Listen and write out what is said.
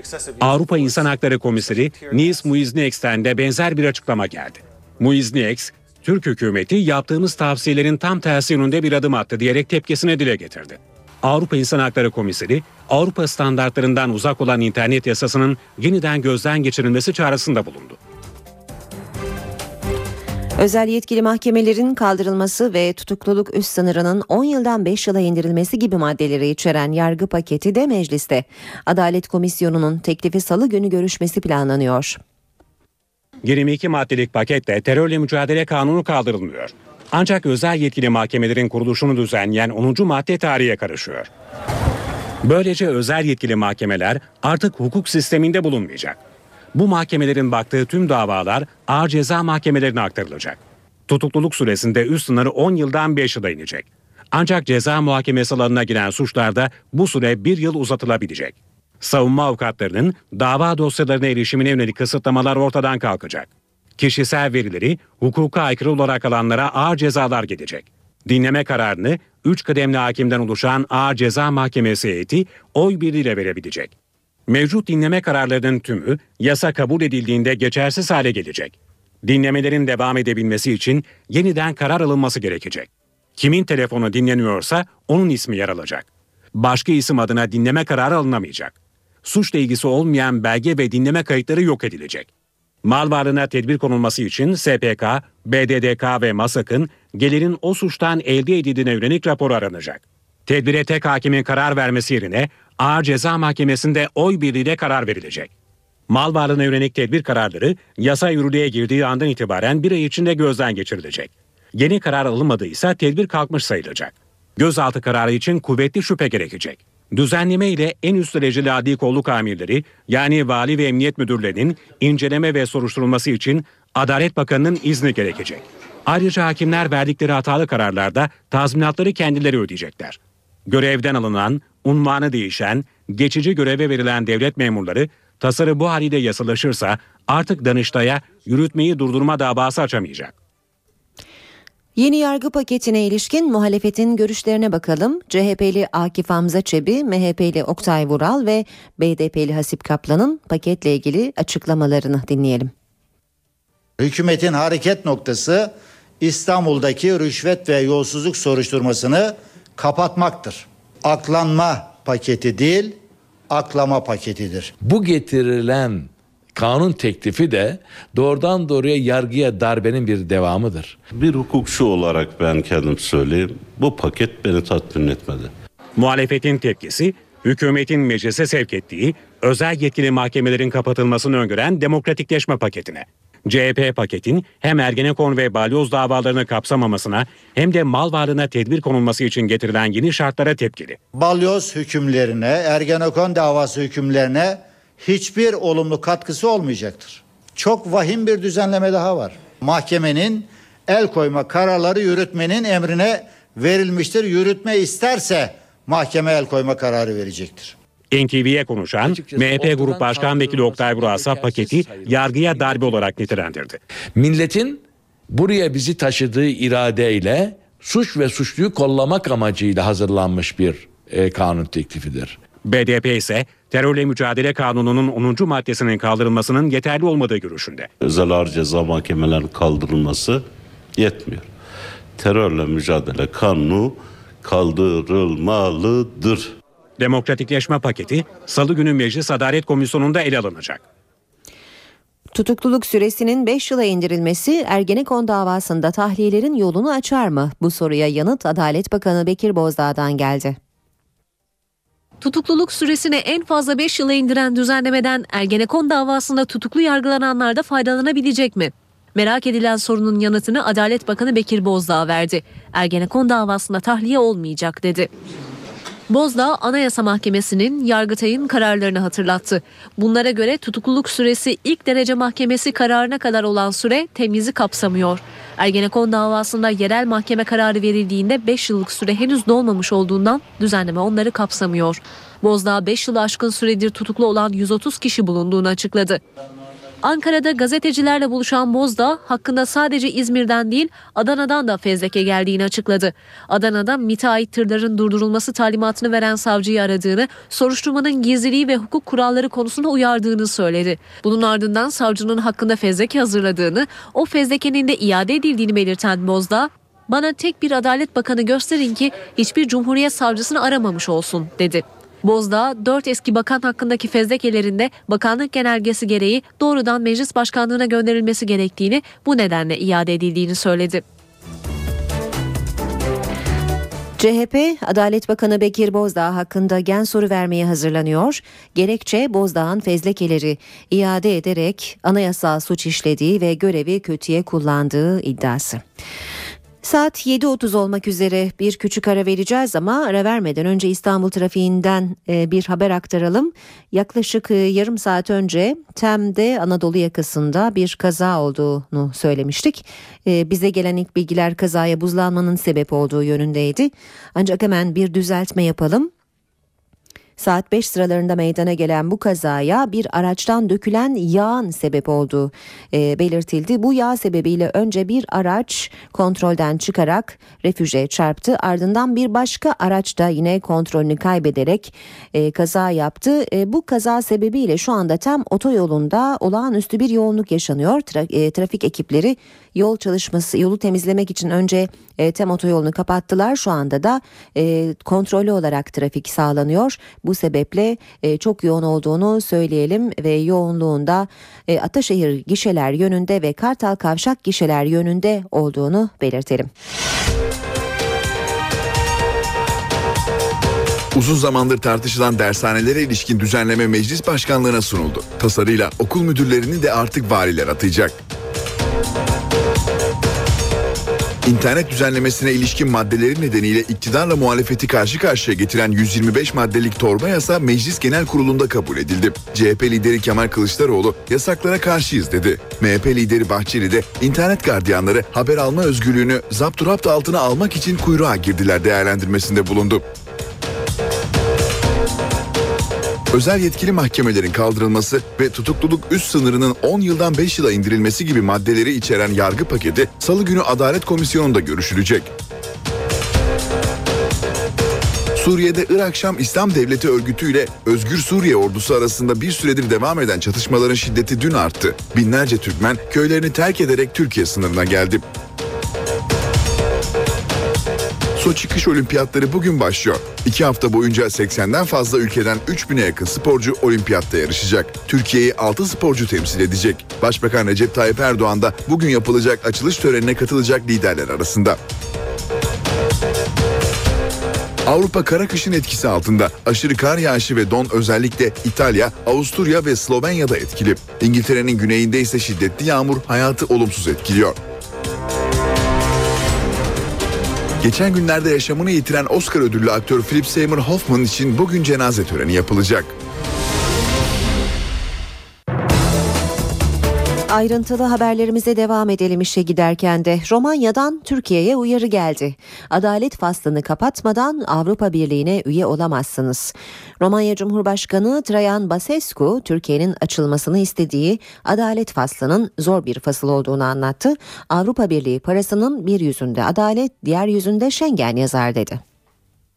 Avrupa İnsan Hakları Komiseri Nils Muizniek'ten de benzer bir açıklama geldi. Muiznieks, Türk hükümeti yaptığımız tavsiyelerin tam tersi yönünde bir adım attı diyerek tepkisini dile getirdi. Avrupa İnsan Hakları Komiseri, Avrupa standartlarından uzak olan internet yasasının yeniden gözden geçirilmesi çağrısında bulundu. Özel yetkili mahkemelerin kaldırılması ve tutukluluk üst sınırının 10 yıldan 5 yıla indirilmesi gibi maddeleri içeren yargı paketi de mecliste. Adalet Komisyonu'nun teklifi salı günü görüşmesi planlanıyor. 22 maddelik paketle terörle mücadele kanunu kaldırılmıyor. Ancak özel yetkili mahkemelerin kuruluşunu düzenleyen 10. madde tarihe karışıyor. Böylece özel yetkili mahkemeler artık hukuk sisteminde bulunmayacak. Bu mahkemelerin baktığı tüm davalar ağır ceza mahkemelerine aktarılacak. Tutukluluk süresinde üst sınırı 10 yıldan 5 yıla inecek. Ancak ceza muhakemesi alanına giren suçlarda bu süre 1 yıl uzatılabilecek. Savunma avukatlarının dava dosyalarına erişimine yönelik kısıtlamalar ortadan kalkacak. Kişisel verileri hukuka aykırı olarak alanlara ağır cezalar gelecek. Dinleme kararını 3 kıdemli hakimden oluşan Ağır Ceza Mahkemesi heyeti oy birliğiyle verebilecek. Mevcut dinleme kararlarının tümü yasa kabul edildiğinde geçersiz hale gelecek. Dinlemelerin devam edebilmesi için yeniden karar alınması gerekecek. Kimin telefonu dinleniyorsa onun ismi yer alacak. Başka isim adına dinleme kararı alınamayacak. Suçla ilgisi olmayan belge ve dinleme kayıtları yok edilecek. Mal varlığına tedbir konulması için SPK, BDDK ve MASAK'ın gelirin o suçtan elde edildiğine yönelik rapor aranacak. Tedbire tek hakimin karar vermesi yerine Ağır Ceza Mahkemesi'nde oy birliğiyle karar verilecek. Mal varlığına yönelik tedbir kararları yasa yürürlüğe girdiği andan itibaren bir ay içinde gözden geçirilecek. Yeni karar alınmadıysa tedbir kalkmış sayılacak. Gözaltı kararı için kuvvetli şüphe gerekecek. Düzenleme ile en üst dereceli adli kolluk amirleri yani vali ve emniyet müdürlerinin inceleme ve soruşturulması için Adalet Bakanı'nın izni gerekecek. Ayrıca hakimler verdikleri hatalı kararlarda tazminatları kendileri ödeyecekler. Görevden alınan, unvanı değişen, geçici göreve verilen devlet memurları tasarı bu haliyle yasalaşırsa artık Danıştay'a yürütmeyi durdurma davası açamayacak. Yeni yargı paketine ilişkin muhalefetin görüşlerine bakalım. CHP'li Akif Hamza Çebi, MHP'li Oktay Vural ve BDP'li Hasip Kaplan'ın paketle ilgili açıklamalarını dinleyelim. Hükümetin hareket noktası İstanbul'daki rüşvet ve yolsuzluk soruşturmasını kapatmaktır. Aklanma paketi değil, aklama paketidir. Bu getirilen kanun teklifi de doğrudan doğruya yargıya darbenin bir devamıdır. Bir hukukçu olarak ben kendim söyleyeyim. Bu paket beni tatmin etmedi. Muhalefetin tepkisi hükümetin meclise sevk ettiği özel yetkili mahkemelerin kapatılmasını öngören demokratikleşme paketine. CHP paketin hem Ergenekon ve balyoz davalarını kapsamamasına hem de mal varlığına tedbir konulması için getirilen yeni şartlara tepkili. Balyoz hükümlerine, Ergenekon davası hükümlerine hiçbir olumlu katkısı olmayacaktır. Çok vahim bir düzenleme daha var. Mahkemenin el koyma kararları yürütmenin emrine verilmiştir. Yürütme isterse mahkeme el koyma kararı verecektir. NTV'ye konuşan MHP Grup Başkan Vekili Oktay Burasa paketi yargıya darbe olarak nitelendirdi. Milletin buraya bizi taşıdığı iradeyle suç ve suçluyu kollamak amacıyla hazırlanmış bir e, kanun teklifidir. BDP ise terörle mücadele kanununun 10. maddesinin kaldırılmasının yeterli olmadığı görüşünde. Özel ağır ceza mahkemelerinin kaldırılması yetmiyor. Terörle mücadele kanunu kaldırılmalıdır. Demokratikleşme paketi salı günü Meclis Adalet Komisyonu'nda ele alınacak. Tutukluluk süresinin 5 yıla indirilmesi Ergenekon davasında tahliyelerin yolunu açar mı? Bu soruya yanıt Adalet Bakanı Bekir Bozdağ'dan geldi. Tutukluluk süresini en fazla 5 yıla indiren düzenlemeden Ergenekon davasında tutuklu yargılananlar da faydalanabilecek mi? Merak edilen sorunun yanıtını Adalet Bakanı Bekir Bozdağ verdi. Ergenekon davasında tahliye olmayacak dedi. Bozdağ Anayasa Mahkemesi'nin Yargıtay'ın kararlarını hatırlattı. Bunlara göre tutukluluk süresi ilk derece mahkemesi kararına kadar olan süre temyizi kapsamıyor. Ergenekon davasında yerel mahkeme kararı verildiğinde 5 yıllık süre henüz dolmamış olduğundan düzenleme onları kapsamıyor. Bozdağ 5 yılı aşkın süredir tutuklu olan 130 kişi bulunduğunu açıkladı. Ankara'da gazetecilerle buluşan Bozdağ hakkında sadece İzmir'den değil Adana'dan da fezleke geldiğini açıkladı. Adana'da MİT'e ait tırların durdurulması talimatını veren savcıyı aradığını, soruşturmanın gizliliği ve hukuk kuralları konusunda uyardığını söyledi. Bunun ardından savcının hakkında fezleke hazırladığını, o fezlekenin de iade edildiğini belirten Bozdağ, bana tek bir adalet bakanı gösterin ki hiçbir cumhuriyet savcısını aramamış olsun dedi. Bozdağ, 4 eski bakan hakkındaki fezlekelerinde bakanlık genelgesi gereği doğrudan meclis başkanlığına gönderilmesi gerektiğini bu nedenle iade edildiğini söyledi. CHP, Adalet Bakanı Bekir Bozdağ hakkında gen soru vermeye hazırlanıyor. Gerekçe Bozdağ'ın fezlekeleri iade ederek anayasal suç işlediği ve görevi kötüye kullandığı iddiası. Saat 7.30 olmak üzere bir küçük ara vereceğiz ama ara vermeden önce İstanbul trafiğinden e, bir haber aktaralım. Yaklaşık e, yarım saat önce Tem'de Anadolu yakasında bir kaza olduğunu söylemiştik. E, bize gelen ilk bilgiler kazaya buzlanmanın sebep olduğu yönündeydi. Ancak hemen bir düzeltme yapalım. Saat 5 sıralarında meydana gelen bu kazaya bir araçtan dökülen yağın sebep olduğu e, belirtildi. Bu yağ sebebiyle önce bir araç kontrolden çıkarak refüje çarptı. Ardından bir başka araç da yine kontrolünü kaybederek e, kaza yaptı. E, bu kaza sebebiyle şu anda tam otoyolunda olağanüstü bir yoğunluk yaşanıyor. Tra- e, trafik ekipleri yol çalışması yolu temizlemek için önce e, tem otoyolunu kapattılar. Şu anda da e, kontrollü olarak trafik sağlanıyor. Bu sebeple e, çok yoğun olduğunu söyleyelim ve yoğunluğunda e, Ataşehir gişeler yönünde ve Kartal Kavşak gişeler yönünde olduğunu belirtelim. Uzun zamandır tartışılan dershanelere ilişkin düzenleme meclis başkanlığına sunuldu. Tasarıyla okul müdürlerini de artık valiler atayacak. İnternet düzenlemesine ilişkin maddeleri nedeniyle iktidarla muhalefeti karşı karşıya getiren 125 maddelik torba yasa Meclis Genel Kurulu'nda kabul edildi. CHP lideri Kemal Kılıçdaroğlu yasaklara karşıyız dedi. MHP lideri Bahçeli de internet gardiyanları haber alma özgürlüğünü zapturapt altına almak için kuyruğa girdiler değerlendirmesinde bulundu. Özel yetkili mahkemelerin kaldırılması ve tutukluluk üst sınırının 10 yıldan 5 yıla indirilmesi gibi maddeleri içeren yargı paketi Salı günü Adalet Komisyonu'nda görüşülecek. Suriye'de Irak Şam İslam Devleti örgütü ile Özgür Suriye ordusu arasında bir süredir devam eden çatışmaların şiddeti dün arttı. Binlerce Türkmen köylerini terk ederek Türkiye sınırına geldi. Soçi Kış Olimpiyatları bugün başlıyor. İki hafta boyunca 80'den fazla ülkeden 3000'e yakın sporcu olimpiyatta yarışacak. Türkiye'yi 6 sporcu temsil edecek. Başbakan Recep Tayyip Erdoğan da bugün yapılacak açılış törenine katılacak liderler arasında. Avrupa kara kışın etkisi altında. Aşırı kar yağışı ve don özellikle İtalya, Avusturya ve Slovenya'da etkili. İngiltere'nin güneyinde ise şiddetli yağmur hayatı olumsuz etkiliyor. Geçen günlerde yaşamını yitiren Oscar ödüllü aktör Philip Seymour Hoffman için bugün cenaze töreni yapılacak. Ayrıntılı haberlerimize devam edelim işe giderken de Romanya'dan Türkiye'ye uyarı geldi. Adalet faslını kapatmadan Avrupa Birliği'ne üye olamazsınız. Romanya Cumhurbaşkanı Trajan Basescu Türkiye'nin açılmasını istediği adalet faslının zor bir fasıl olduğunu anlattı. Avrupa Birliği parasının bir yüzünde adalet, diğer yüzünde Schengen yazar dedi